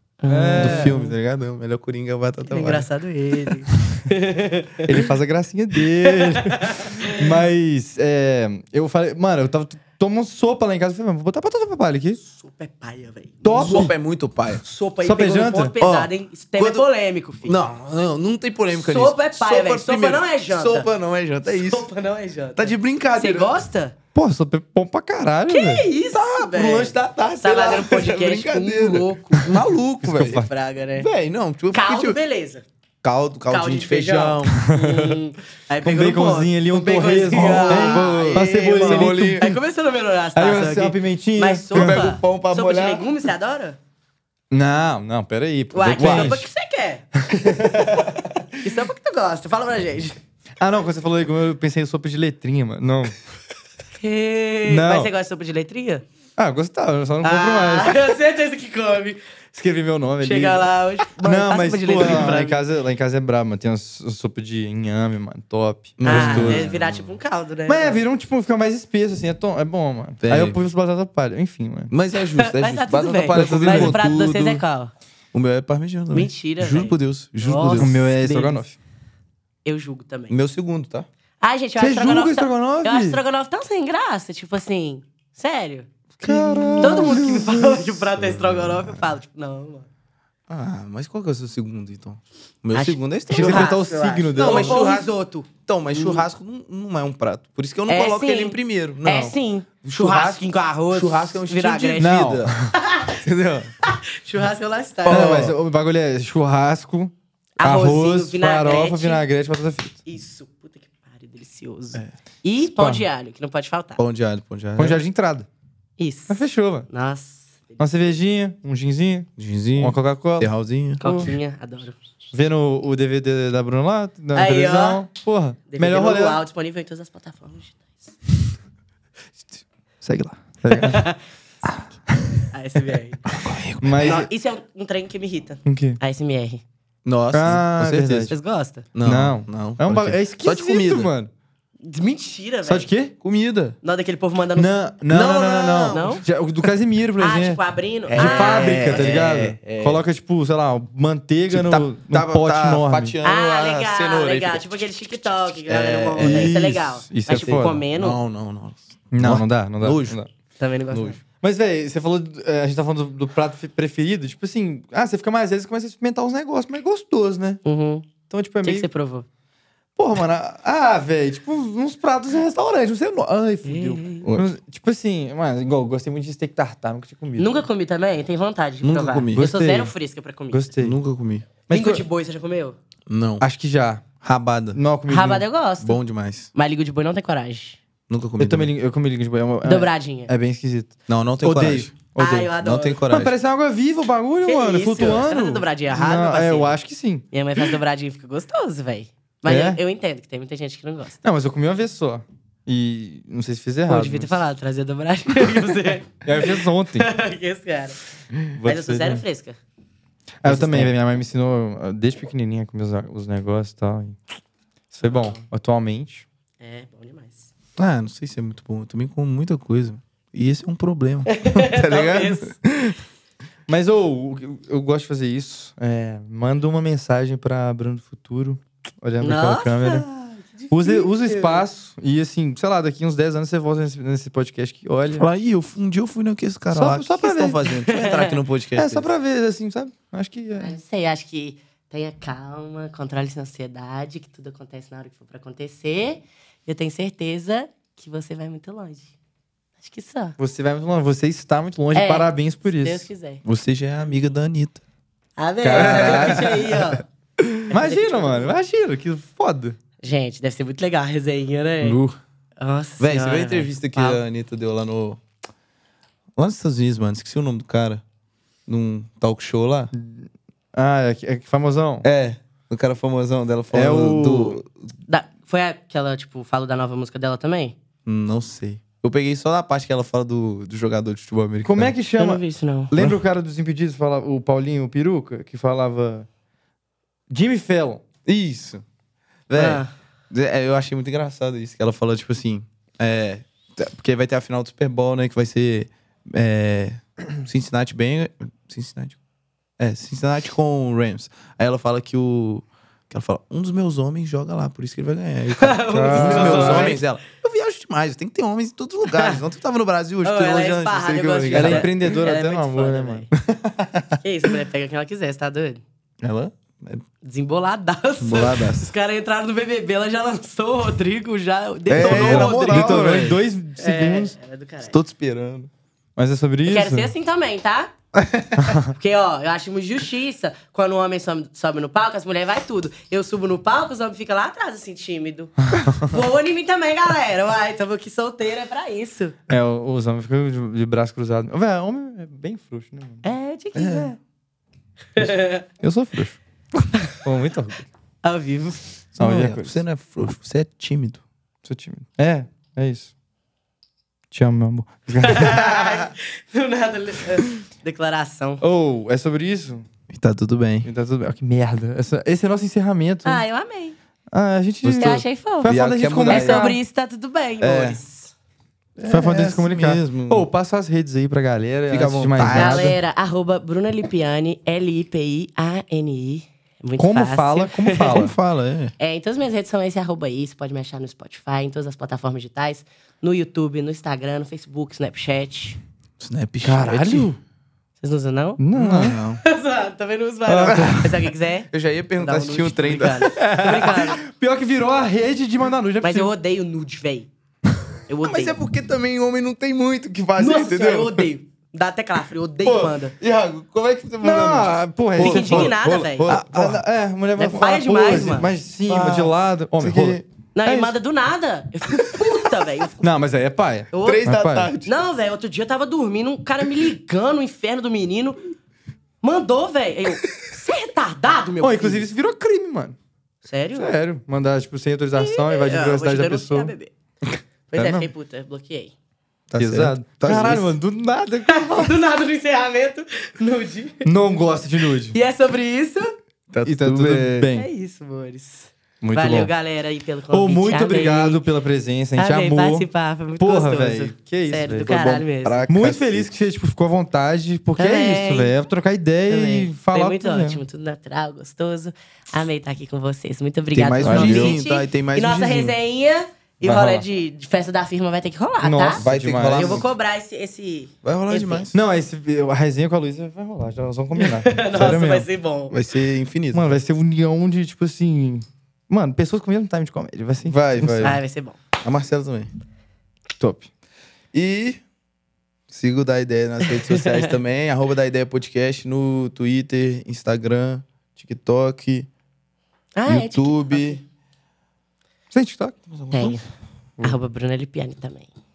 É. do filme, tá ligado? O melhor Coringa é o Batata É Palha. engraçado ele. Ele faz a gracinha dele. Mas, é, eu falei, mano, eu tava tomando sopa lá em casa. Eu falei, mano, vou botar batata palha aqui. Sopa é paia, velho. Top! Sopa é muito pai. Sopa aí Sopa é pegou um janta? ponto pesado, Ó, hein? Esse tema quando- é polêmico, filho. Não, não, não tem polêmica nisso. Sopa é paia, velho. Sopa primeiro. não é janta. Sopa não é janta, é isso. Sopa não é janta. Tá de Você brincadeira. gosta? Pô, sopa é bom pra caralho, Que velho. isso, tá Ah, Pro velho? lanche da tarde, Tá sei lá. É fazendo podcast com um Brincadeira. louco. Maluco, Isso que eu velho. faço. Fraga, né? Véi, não. Tipo, porque, Caldo, tipo, beleza. caldo, caldinho Caldo de de, feijão. Hum. Aí Com pegou no baconzinho ali, um com baconzinho. torresmo. Ah, hein? Uma aí, cebolinha. bolinho. ali, Aí começando a melhorar as Aí taças assim, uma aqui. pimentinha. Mas sopa, pego o pão pra sopa de molhar. legumes, você adora? Não, não, peraí. pô, Uai, um que depende. sopa que você quer? que sopa que tu gosta? Fala pra gente. Ah, não, quando você falou legume, eu pensei em sopa de letrinha, mano. Não. Não. Mas você gosta de sopa de letrinha? Ah, gostava, Ah, eu só não compro mais. eu sei certeza que come. Escrevi meu nome ali. Ah. Chega lá hoje. mano, não, passa mas sopa de pô, letrinha lá, pra lá em mim. casa, lá em casa é brabo, mano. Tem uma so- sopa de inhame, mano, top. Ah, gostoso. deve virar tipo um caldo, né? Mas é, viram, tipo, fica mais espesso, assim, é, tom- é bom, mano. Tem. Aí eu pus batata palha, enfim, mano. Mas é justo, é Mas justo. tá tudo bem. palha, tudo Mas com o prato de vocês tudo. é qual? O meu é parmegiana também. Mentira, Juro velho. por Deus. Juro por Nossa. O Deus. meu é delícia. estrogonofe. Eu julgo também. Meu segundo, tá? Ai, gente, eu Você acho julga estrogonofe... tão- estrogonofe? Eu acho estrogonofe tão sem graça, tipo assim... Sério. Caralho. Todo mundo que me fala que o prato é estrogonofe, eu falo, tipo, não, mano. Ah, mas qual que é o seu segundo, então? O meu Acho- segundo é Achei que você estranho. ia perguntar o Churrasco, eu signo acho. dela. Não, mas Ou churrasco- risoto. Então, mas churrasco não, não é um prato. Por isso que eu não Hum. É, coloco sim. ele em primeiro. Não. É sim. Churrasco- Churrasquinho com arroz. Churrasco é um estilo de vinagrete. vida. Não. Entendeu? Churrasco é o lifestyle. Não, mas o bagulho é churrasco, Arrozinho, arroz, vinagrete. farofa, vinagrete, batata frita. Isso, puta que pariu, delicioso. E pão de alho, que não pode faltar. Pão de alho, pão de alho. Pão de alho de entrada. Isso. Mas fechou, mano. Nossa. Uma cervejinha, um ginzinho, Ginzinho, uma Coca-Cola. terralzinho. Coquinha, adoro. Vendo o o DVD da Bruna lá, na Aí, televisão. Porra, DVD melhor rolê. manual disponível em todas as plataformas digitais. Segue lá. tá ligado? ASMR. Mas. Não, isso é um- um trem que me irrita. O quê? ASMR. Nossa, Ah, com é certeza. verdade. Vocês gostam? Não, Não. não. É, um Por ba... é quê? Só esquisito, de comida. Tipo, mano. Mentira, velho. Só de quê? Comida. Não, daquele povo mandando... Não, não, não, não, não. Não? Já- o Do Casimiro, por Ah, exemplo. tipo, abrindo. De ah, fábrica, tá é, ligado? é. Coloca, tipo, sei lá, manteiga Tipo, no, tá- num tá- um pote tá enorme. fatiando Ah, a legal, cenoura aí, legal. fica- Tipo aquele TikTok que a galera monta. é. Isso é legal. Isso, isso Mas, é tipo, foda. comendo, Não, não, não. Não, não dá, não dá. Nojo. não dá. também não gosto. Nojo. não. Mas, velho, você falou, do- eh, a gente tá falando do, do prato fe- preferido, tipo assim, ah, você fica mais vezes e começa a experimentar os negócios, mas é gostoso, né? Uhum. O Então, tipo, é que, que meio. você provou? Porra, mano, ah, ah, velho, tipo, uns pratos em restaurante, não sei o nome. Ai, fudeu. Ih. Uns- Tipo assim, mas igual, eu gostei muito de steak tartar, nunca tinha comido. Nunca comi também? Tem vontade de Nunca provar. comi. Eu sou Gostei. zero fresca pra comida. Gostei. Nunca comi. Mas Língua co- de boi, você já comeu? Não. Acho que já. Rabada. Não, eu comi. Rabada é língua. eu gosto. Bom demais. Mas língua de boi não tem coragem. Nunca comi. Eu também li- eu comi língua de boi. é uma- é- Dobradinha. É bem esquisito. Não, não tenho Odeio. coragem. Ah, eu Odeio. adoro. Não tenho Mas coragem. parece água viva o bagulho, Que mano, isso? Você tá flutuando. fazendo dobradinha errada, meu Não, é, parceiro? eu acho que sim. Minha mãe faz dobradinha e fica gostoso, velho. Mas É? eu, eu entendo que tem muita gente que não gosta. Não, mas eu comi uma vez só. E não sei se fiz Pô, errado. eu devia ter É, mas- falado, trazer dobradinha pra você. É, Eu fiz ontem. que esse cara. Vou Mas eu te sou dizer. né? zero fresca. Ah, eu também, velho. minha mãe me ensinou ah, desde pequenininha a comer os, os negócios e tal. e Isso foi bom. Atualmente. É, bom demais. Ah, não sei se é muito bom. Eu também como muita coisa. E esse é um problema. tá Talvez. ligado? Mas ô, o que eu, eu gosto de fazer isso. É, manda uma mensagem pra Bruno do Futuro, olhando pra aquela Nossa! câmera. Usa, usa o espaço e, assim, sei lá, daqui uns 10 anos você volta nesse, nesse podcast que olha. Falar, ih, eu, um dia eu fui no que esse cara Só- lá. O só que que pra eles estão ver. fazendo? Deixa eu entrar aqui no podcast. É, só pra ver, assim, sabe? Acho que. Ah, É. Não sei, acho que tenha calma, controle sua ansiedade, que tudo acontece na hora que for pra acontecer. Eu tenho certeza que você vai muito longe. Acho que só. Você vai muito longe, você está muito longe, É, parabéns por Se isso. Deus quiser. Você já é amiga da Anitta. Amém. Caralho. Gente, aí, ó. Imagina, mano, imagina, que foda. Gente, deve ser muito legal a resenha, né? Nossa Véi, você senhora, viu a entrevista velho. que a Anitta deu lá no. Lá nos Estados Unidos, mano. Esqueci o nome do cara. Num talk show lá. Ah, é, que- é que famosão. É. O cara famosão dela falando É o- do. Da- Foi a que ela, tipo, falou da nova música dela também? Não sei. Eu peguei só da parte que ela fala do, do jogador de futebol americano. Como é que Eu chama? não vi isso, não. Lembra o cara dos Impedidos, fala, o Paulinho o Peruca, que falava. Jimmy Fallon. Isso. Véi. Ah, É, Eu achei muito engraçado isso, que ela falou, tipo assim, é, tá- porque vai ter a final do Super Bowl, né, que vai ser é, Cincinnati bem... Cincinnati? É, Cincinnati com o Rams. Aí ela fala que o... Que ela fala, um dos meus homens joga lá, por isso que ele vai ganhar. Aí o cara, um dos Ah. meus homens, ela, eu viajo demais, tem que ter homens em todos os lugares. Ontem eu tava no Brasil, hoje Oh, eu tô em ela Los é Angeles, não esparrada, sei o que. eu lá, gosto ligado. Ela Ela- é empreendedora ela é até no muito amor, foda, né, mano? velho. que isso, a mulher pega quem ela quiser, você tá doido? Ela é Desemboladaça. boladaça. Os caras entraram no BBB, ela já lançou o Rodrigo, já detonou É, na o Rodrigo. moral, Detonou em velho. dois É, segundos. ela é do caralho. Estou te esperando. Mas é sobre Eu isso? quero ser assim também, tá? Porque, ó, eu acho uma injustiça quando o homem sobe, sobe no palco, as mulheres vai tudo. Eu subo no palco, os homens ficam lá atrás, assim, tímido. Voa em mim também, galera. Uai, tamo aqui solteira, é pra isso. É, o- os homens ficam de, de braço cruzado. Véi, homem é bem frouxo, né? mano? É, tinha que né? ver. Eu sou frouxo. Com muito orgulho. Ao vivo. Você não, Não, é, Iaco. você não é frouxo, você é tímido. Sou tímido. É, é isso. Te amo, meu amor. Do nada. le- Declaração. Ou, é sobre isso? E tá tudo bem. Então tudo bem. Ó, que merda. Essa- esse é nosso encerramento. Ah, eu amei. Ah, a gente. Gostou? Eu achei fofo. Foi Iago foda a quer gente mudar É comunicar. sobre isso, tá tudo bem, É. amores. Foi foda a gente assim comunicar. mesmo. Ou, passa as redes aí pra galera. Fica à antes de mais vontade. nada. Galera, arroba Bruna Lipiani, L-I-P-I-A-N-I. Muito Como fácil. fala, como fala. Como fala, é. É, em todas as minhas redes são esse arroba aí. Você pode me achar no Spotify, em todas as plataformas digitais. No YouTube, no Instagram, no Facebook, Snapchat. Snapchat. Caralho? Vocês não usam, não? Tá Não. Não. Ah, tá. Também não uso mais, não. Mas se alguém quiser... Eu já ia dá um perguntar se tinha tá o nude, trem tá? tô da... brincando. Tô brincando. Pior que virou a rede de mandar nude. é Mas eu possível. odeio nude, véi. Eu odeio. Mas é porque também homem não tem muito o que fazer, Nossa senhora, eu entendeu? odeio. Dá até calafrio, eu odeio Pô, que manda. Iago, como é que você manda nude? Não, porra. Fica isso é foda. indignada, rola, velho. rola. Ah, ah, não, é, mulher vai É falar. paia demais, pose, mano. Mais de cima, Ah, de lado. Homem, Isso aqui- rola. Não, É ele isso. manda do nada. Eu fico puta, velho. Eu fico- Não, mas aí é paia. eu- Três Mas, da pai. tarde. Não, velho, outro dia eu tava dormindo, um cara me ligando, o inferno do menino. Mandou, velho. Aí Eu, você é retardado, meu Ô, filho?" inclusive, isso virou crime, mano. Sério? é. Sério. Mandar, tipo, sem autorização, invadir a É, Eu vou te privacidade da denunciar, pessoa. bebê. Pois É é, mesmo? fiquei puta, bloqueei. Tá Pesado. certo. Tá Caralho, justo. mano, do nada. Do nada no encerramento, nude. Não gosto de nude. E é sobre isso. Tá E tá tudo bem. É isso, amores. Muito Valeu, bom. galera, aí pelo convite. Ô, muito Amei. obrigado pela presença. A gente Amei amou. participar, foi muito Porra, gostoso. velho, que isso, Sério, velho. do Foi bom caralho mesmo. Tá pra Muito cacete. feliz que você tipo, ficou à vontade, porque é Também. isso, velho. É trocar ideia Também. e falar. Foi muito tudo, né? ótimo, tudo natural, gostoso. Amei estar aqui com vocês. Muito obrigada mais pelo um convite. dizinho, tá? E tem mais um nossa dizinho. resenha e Vai rolê rolar. de, de festa da firma vai ter que rolar, Nossa, tá? Vai ter que demais. rolar Eu vou cobrar esse. esse... Vai rolar Enfim. demais. Não, esse, a resenha com a Luísa vai rolar, já nós vamos combinar. Nossa, Sério vai mesmo. ser bom. Vai ser infinito. Mano, vai ser união de, tipo assim. Mano, pessoas com o mesmo time de comédia. Vai ser Vai, vai. Ah, vai ser bom. A Marcela também. top. E siga o Da Ideia nas redes sociais também. Arroba Da Ideia Podcast no Twitter, Instagram, TikTok, Ah, é, YouTube. Sem TikTok? Tenho. Arroba Bruna Lipiani também.